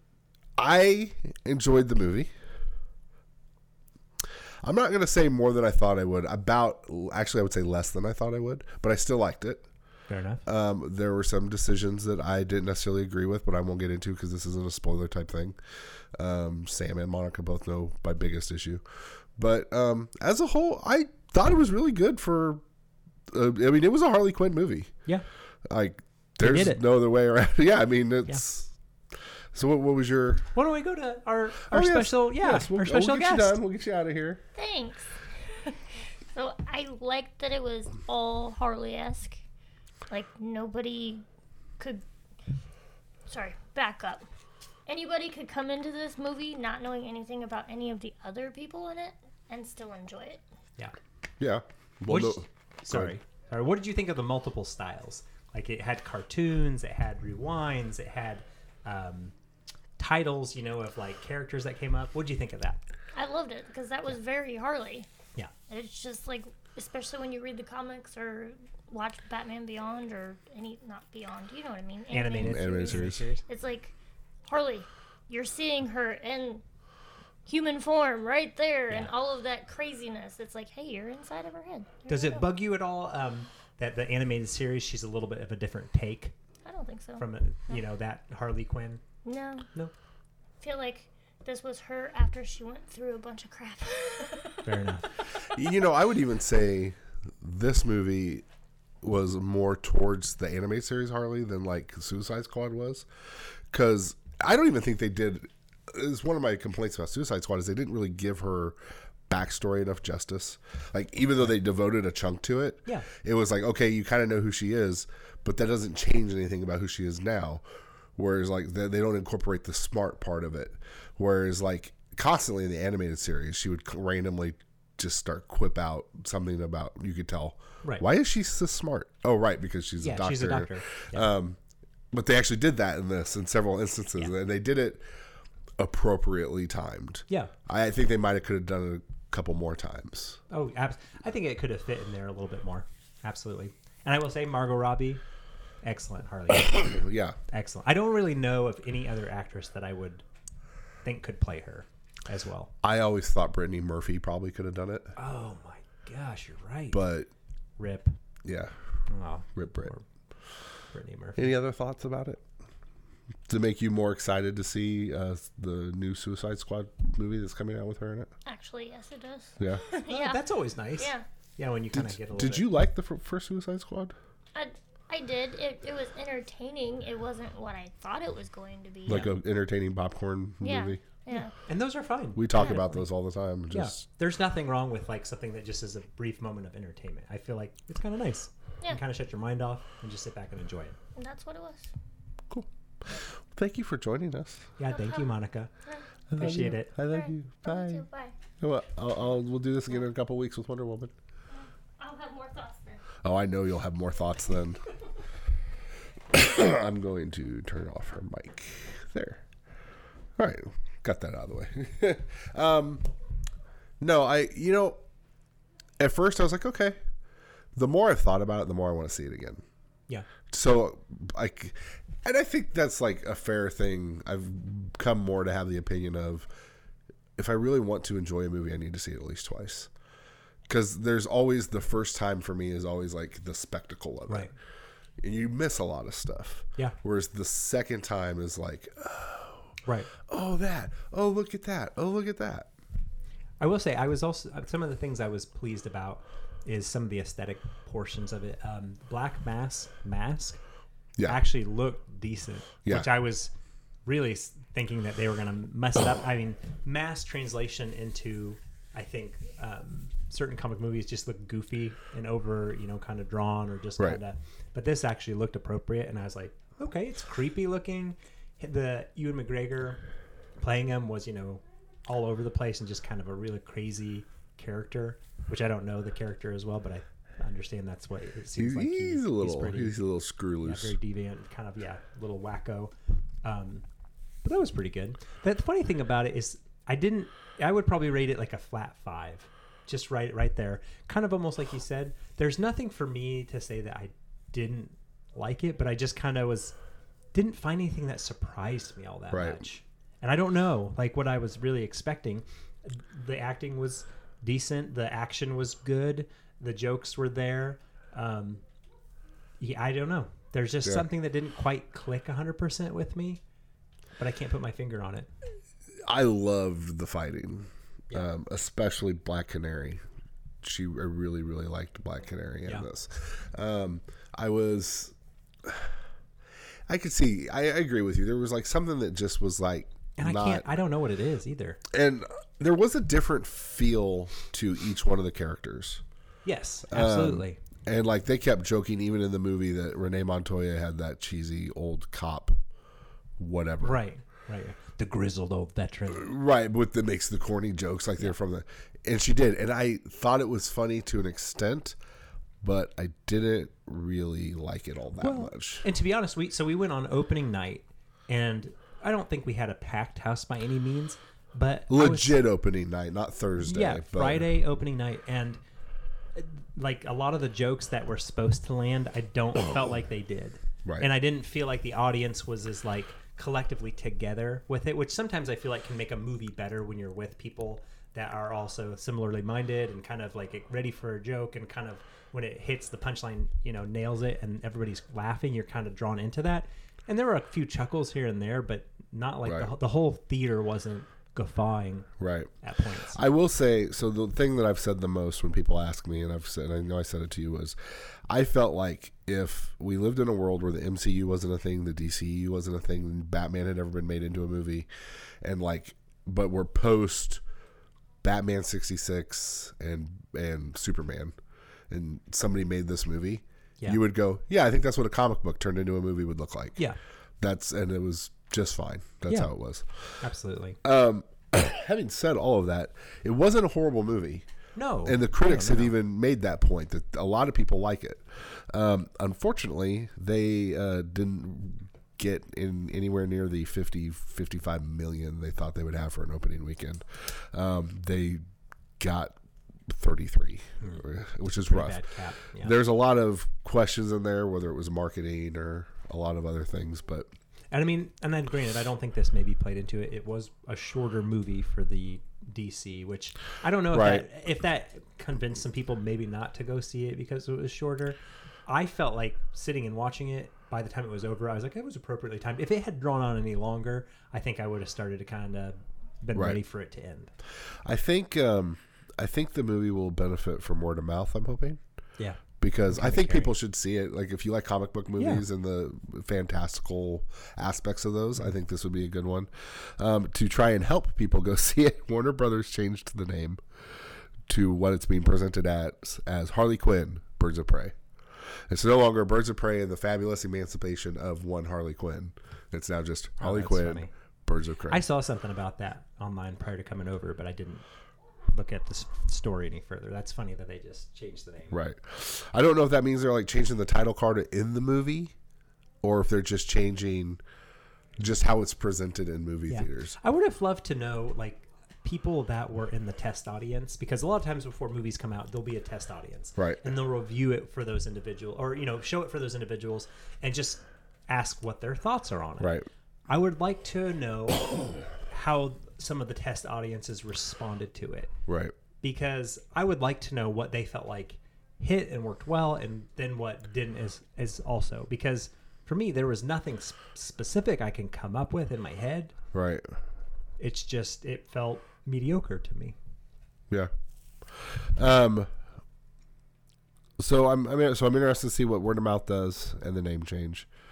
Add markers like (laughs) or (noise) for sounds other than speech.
I enjoyed the movie. I'm not gonna say more than I thought I would. About actually, I would say less than I thought I would, but I still liked it. Fair enough. Um, there were some decisions that I didn't necessarily agree with, but I won't get into because this isn't a spoiler type thing. Um, Sam and Monica both know my biggest issue, but um, as a whole, I thought it was really good for uh, I mean, it was a Harley Quinn movie. Yeah. Like, did there's it. no other way around. (laughs) yeah, I mean, it's. So what, what was your Why don't we go to our, our Oh, yes. special yeah Yes, we'll, our special we'll get guest? you done. We'll get you out of here. Thanks. so I liked that it was all Harley esque. Like nobody could. Sorry, back up. Anybody could come into this movie not knowing anything about any of the other people in it and still enjoy it. Yeah. Yeah. Well, What did no- you- sorry. Sorry. What did you think of the multiple styles? Like it had cartoons, it had rewinds, it had um, titles, you know, of like characters that came up. What did you think of that? I loved it because that was very Harley. Yeah. It's just like, especially when you read the comics or watch Batman Beyond or any, not Beyond, you know what I mean? Animated, Animated series. It's like, Harley, you're seeing her in human form right there and Yeah. all of that craziness. It's like, hey, you're inside of her head. There Does you it go. bug you at all um, that the animated series she's a little bit of a different take I don't think so. from uh, you know that Harley Quinn? no. No. I feel like this was her after she went through a bunch of crap. (laughs) Fair enough. you know, I would even say this movie was more towards the anime series Harley than like Suicide Squad was, because I don't even think they did. It's one of my complaints about Suicide Squad is they didn't really give her backstory enough justice. Like even though they devoted a chunk to it, Yeah. it was like okay, you kind of know who she is, but that doesn't change anything about who she is now. Whereas like they, they don't incorporate the smart part of it. Whereas like constantly in the animated series, she would randomly just start quip out something about you could tell Right. why is she so smart? Oh right, because she's a (laughs) Yeah, doctor. she's a doctor. Yeah. Um, but they actually did that in this in several instances, and they did it appropriately timed. yeah. I, I think they might have could have done it a couple more times. Oh, abs- I think it could have fit in there a little bit more. Absolutely. And I will say Margot Robbie, excellent Harley. (laughs) Yeah, Excellent. I don't really know of any other actress that I would think could play her as well. I always thought Brittany Murphy probably could have done it, Oh my gosh, you're right. but Rip. yeah, Oh, rip Brit. Brittany Murphy. Any other thoughts about it? To make you more excited to see uh, the new Suicide Squad movie that's coming out with her in (laughs) it? Actually, yes, it does. Yeah. yeah. That's always nice. Yeah. Yeah, when you kind of get a little. Did bit- you like the fir- first Suicide Squad? I, I did. It, it was entertaining. It wasn't what I thought it was going to be. Like an entertaining popcorn yeah. movie? Yeah. And those are fine. We talk Yeah. about those all the time. Yeah. Just There's nothing wrong with like something that just is a brief moment of entertainment. I feel like it's kind of nice. Yeah. You kind of shut your mind off and just sit back and enjoy it. And that's what it was. cool. Thank you for joining us. Yeah. Thank you, Monica. I love Appreciate you. it. I love Alright, you. love Bye. you too, Bye. Well, I'll, I'll, we'll do this again in a couple weeks with Wonder Woman. I'll have more thoughts then. Oh, I know you'll have more thoughts (laughs) then. (coughs) I'm going to turn off her mic. There. All right, got that out of the way. (laughs) um, no, I you know, at first I was like, okay. The more I've thought about it, the more I want to see it again. Yeah. so like and i think that's like a fair thing i've come more to have the opinion of if i really want to enjoy a movie i need to see it at least twice because there's always the first time for me is always like the spectacle of Right. it and you miss a lot of stuff Yeah. whereas the second time is like Right. oh that oh look at that oh look at that I will say I was also uh, some of the things I was pleased about is some of the aesthetic portions of it. Um, Black Mass mask Yeah. actually looked decent, Yeah. which I was really s- thinking that they were going to mess it up. I mean, mass translation into I think um, certain comic movies just look goofy and over, you know, kind of drawn or just Right. kind of. But this actually looked appropriate, and I was like, okay, it's creepy looking. The Ewan McGregor playing him was, you know, all over the place and just kind of a really crazy character, which I don't know the character as well, but I understand that's what it he's, seems like. he- he's a little he's, pretty, a little screw yeah, loose very deviant, kind of yeah, little wacko. Um, but that was pretty good. But the funny thing about it is, I didn't. I would probably rate it like a flat five, just right, right there. Kind of almost like you said. There's nothing for me to say that I didn't like it, but I just kind of was didn't find anything that surprised me all that Right. much. And I don't know, like what I was really expecting. The acting was decent. The action was good. The jokes were there. Um, yeah, I don't know. There's just Yeah. something that didn't quite click 100% with me, but I can't put my finger on it. I loved the fighting, Yeah. um, especially Black Canary. she I really really liked Black Canary in Yeah. this. Um, I was I could see I, I agree with you. There was like something that just was like And I not can't. I don't know what it is either. and there was a different feel to each one of the characters. Yes, Um, absolutely. And like they kept joking even in the movie that Renee Montoya had that cheesy old cop whatever. right. Right. The grizzled old veteran. Right, with the makes the corny jokes like they're from the and she did. And I thought it was funny to an extent, but I didn't really like it all that much. And to be honest, we so we went on opening night, and I don't think we had a packed house by any means, but I was- Legit opening night, not Thursday. yeah, but- Friday opening night, and uh, like a lot of the jokes that were supposed to land, I (coughs) don't felt like they did, Right. And I didn't feel like the audience was as like collectively together with it, which sometimes I feel like can make a movie better when you're with people that are also similarly minded and kind of like ready for a joke and kind of when it hits the punchline, you know, nails it and everybody's laughing, you're kind of drawn into that. And there were a few chuckles here and there, but not like the Right. the, the whole theater wasn't guffawing Right. at points. I will say so. The thing that I've said the most when people ask me, and I've said, and I know I said it to you, was I felt like if we lived in a world where the MCU wasn't a thing, the DCU wasn't a thing, Batman had never been made into a movie, and like, but we're post Batman sixty six and and Superman, and somebody made this movie, Yeah. you would go, yeah, I think that's what a comic book turned into a movie would look like. Yeah. that's and it was just fine. That's Yeah. how it was. Absolutely. Uh, Having said all of that, it wasn't a horrible movie. no. And the critics have even made that point that a lot of people like it. Um, unfortunately, they uh, didn't get in anywhere near the 50, 55 million they thought they would have for an opening weekend. Um, they got 33, which is rough. Hmm. bad cap. Yeah. There's a lot of questions in there, whether it was marketing or a lot of other things, but and I mean, and then granted, I don't think this maybe played into it. It was a shorter movie for the DC, which I don't know if, Right. that, if that convinced some people maybe not to go see it because it was shorter. I felt like sitting and watching it. By the time it was over, I was like, it was appropriately timed. If it had drawn on any longer, I think I would have started to kind of been Right. ready for it to end. I think um, I think the movie will benefit from word of mouth. I'm hoping. Yeah. because I think carry. people should see it. Like if you like comic book movies and the fantastical aspects of those, I think this would be a good one um, to try and help people go (laughs) see it. Warner Brothers changed the name to what it's being presented as as Harley Quinn Birds of Prey. It's no longer Birds of Prey and the Fabulous Emancipation of One Harley Quinn. It's now just Harley Oh, that's Quinn funny. Birds of Prey. I saw something about that online prior to coming over, but I didn't look at the s- story any further. That's funny that they just changed the name. Right. I don't know if that means they're like changing the title card in the movie or if they're just changing just how it's presented in movie Yeah. theaters. I would have loved to know like people that were in the test audience because a lot of times before movies come out there'll be a test audience Right. and they'll review it for those individual or you know show it for those individuals and just ask what their thoughts are on it Right. i would like to know (coughs) how some of the test audiences responded to it Right. because I would like to know what they felt like hit and worked well, and then what didn't is is also because for me there was nothing s- specific I can come up with in my head. Right. It's just it felt mediocre to me. Yeah. Um so I'm I mean so I'm interested to see what word of mouth does and the name change.